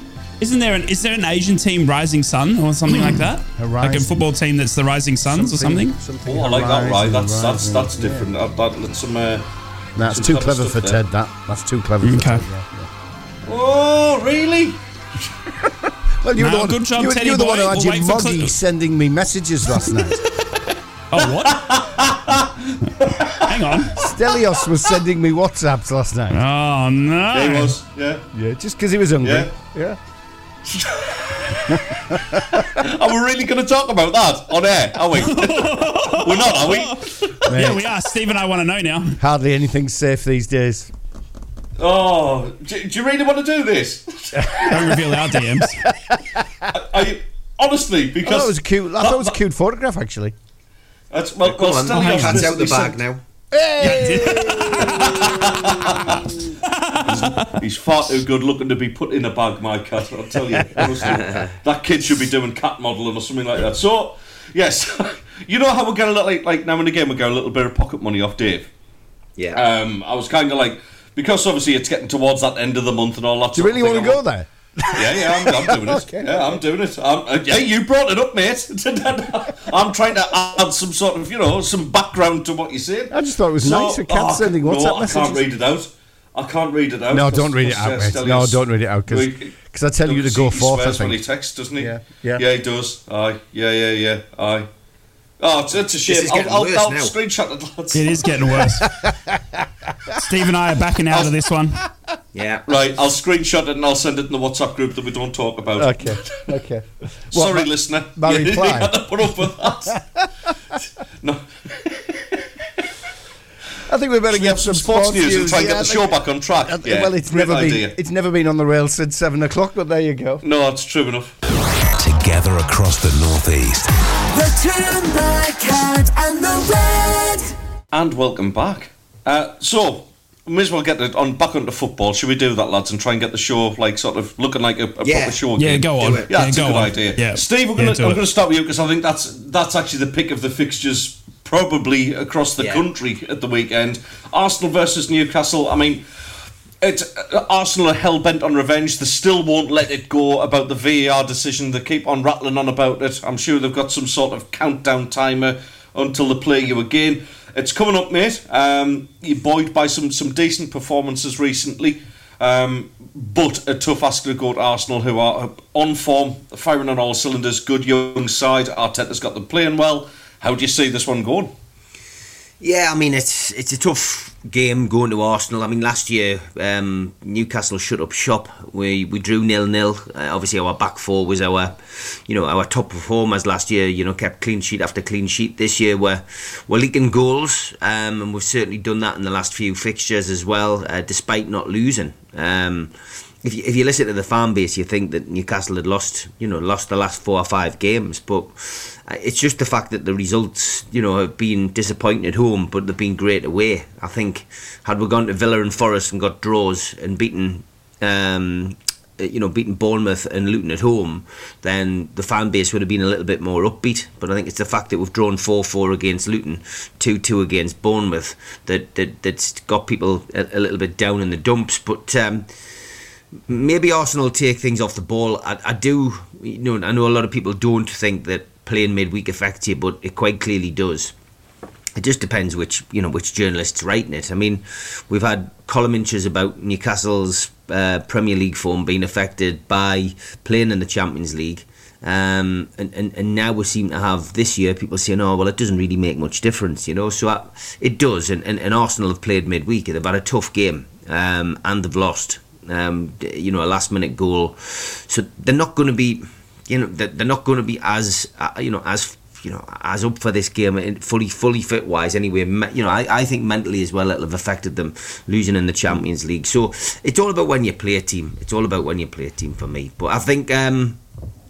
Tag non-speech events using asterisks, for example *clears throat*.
Isn't there an is there an Asian team Rising Sun or something like that? *clears throat* Like a football team that's the Rising Suns or something? something Oh, I like that. Right, Horizon, that's that's Horizon, that's yeah. different. That, that, that's some. Uh, That's some too clever clever for there. Ted. That that's too clever for Okay. Ted. Yeah, yeah. oh, really? *laughs* Well, you were No, the one, good job, you, were- Teddy you were the boy. one who had We'll your moggy cl- sending me messages last *laughs* night. Oh what? Hang on. Stelios was sending me WhatsApps last night. Oh no. Yeah, he was. Yeah. Yeah, just because he was hungry. Yeah. yeah. Are we really going to talk about that on air? Are we? *laughs* We're not, are we? Yeah, we are. Steve and I want to know now. Hardly anything's safe these days. Oh, do, do you really want to do this? Don't reveal our DMs. *laughs* Are you, honestly, I thought because it was a cute. I thought it was a cute photograph, actually. That's, well, Come well, on, Stelios cat's out the basically bag now. said *laughs* *laughs* He's far too good looking to be put in a bag, my cat. I'll tell you, honestly, *laughs* that kid should be doing cat modelling or something like that. So, yes, *laughs* you know how we get a little like, like now and again we get a little bit of pocket money off Dave. Yeah. Um, I was kind of like because obviously it's getting towards that end of the month and all that. Do you really want to go there? Yeah, yeah, I'm, I'm doing it. Okay. Yeah, I'm doing it. I'm, uh, yeah, you brought it up, mate. I'm trying to add some sort of, you know, some background to what you're saying. I just thought it was nice. A cat oh, sending no, WhatsApp I can't read it out. I can't read it out. No, don't read it out, mate. No, don't read it out, 'cause- We- 'cause I tell you to go he forth, I swears when he texts, doesn't he? Yeah, yeah. Yeah, he does. Aye, yeah, yeah, yeah. Aye. Oh, it's, it's a shame. is I'll, getting I'll, I'll screenshot it, lads. It is getting worse. *laughs* Steve and I are backing out of this one. Yeah. Right, I'll screenshot it and I'll send it in the WhatsApp group that we don't talk about. Okay, okay. *laughs* Sorry, ma- listener. my You- you reply? had to put up with that. *laughs* no, I think we better get some some sports news and try and Yeah, get the think- show back on track. I Yeah, well, it's never idea. been it's never been on the rails since seven o'clock. But there you go. No, that's true enough. Together across the Northeast. The Tune Black Cat and the Red. And welcome back. Uh, so, we may as well get it on back onto football. Should we do that, lads, and try and get the show like sort of looking like a, a Yeah. proper show? Yeah, again? go on. it. Yeah, Yeah, that's go a good on. idea. Yeah. Steve, we're gonna, do I'm going to start with you because I think that's that's actually the pick of the fixtures probably across the Yeah. country at the weekend. Arsenal versus Newcastle. I mean, it's uh, Arsenal are hell bent on revenge. They still won't let it go about the VAR decision. They keep on rattling on about it. I'm sure they've got some sort of countdown timer until they play you again. It's coming up, mate. Um, you're buoyed by some some decent performances recently. Um, but a tough ask to go to Arsenal, who are on form, firing on all cylinders, good young side. Arteta's got them playing well. How do you see this one going? Yeah, I mean it's it's a tough game going to Arsenal. I mean last year um, Newcastle shut up shop. We we drew nil nil. Uh, obviously our back four was our you know our top performers last year. You know kept clean sheet after clean sheet. This year we're we're leaking goals, um, and we've certainly done that in the last few fixtures as well, uh, despite not losing. Um, if you, if you listen to the fan base, you think that Newcastle had lost, you know, lost the last four or five games, but it's just the fact that the results, you know, have been disappointing at home, but they've been great away. I think had we gone to Villa and Forest and got draws and beaten, um, uh, you know, beaten Bournemouth and Luton at home, then the fan base would have been a little bit more upbeat. But I think it's the fact that we've drawn four four against Luton, two two against Bournemouth that that that's got people a, a little bit down in the dumps. But um, maybe Arsenal take things off the ball. I, I do, you know, I know a lot of people don't think that playing midweek affects you, but it quite clearly does. It just depends which you know which journalists writing it. I mean, we've had column inches about Newcastle's uh, Premier League form being affected by playing in the Champions League. Um, and, and, and now we seem to have this year people saying, oh, well, it doesn't really make much difference, you know. So I, it does. And, and, and Arsenal have played midweek. They've had a tough game um, and they've lost. Um, you know, a last minute goal. So they're not going to be, you know, they're, not going to be as, uh, you know, as you know, as up for this game, in- fully, fully fit wise. Anyway, you know, I, I think mentally as well it'll have affected them losing in the Champions League. So it's all about when you play a team. It's all about when you play a team for me. But I think, um,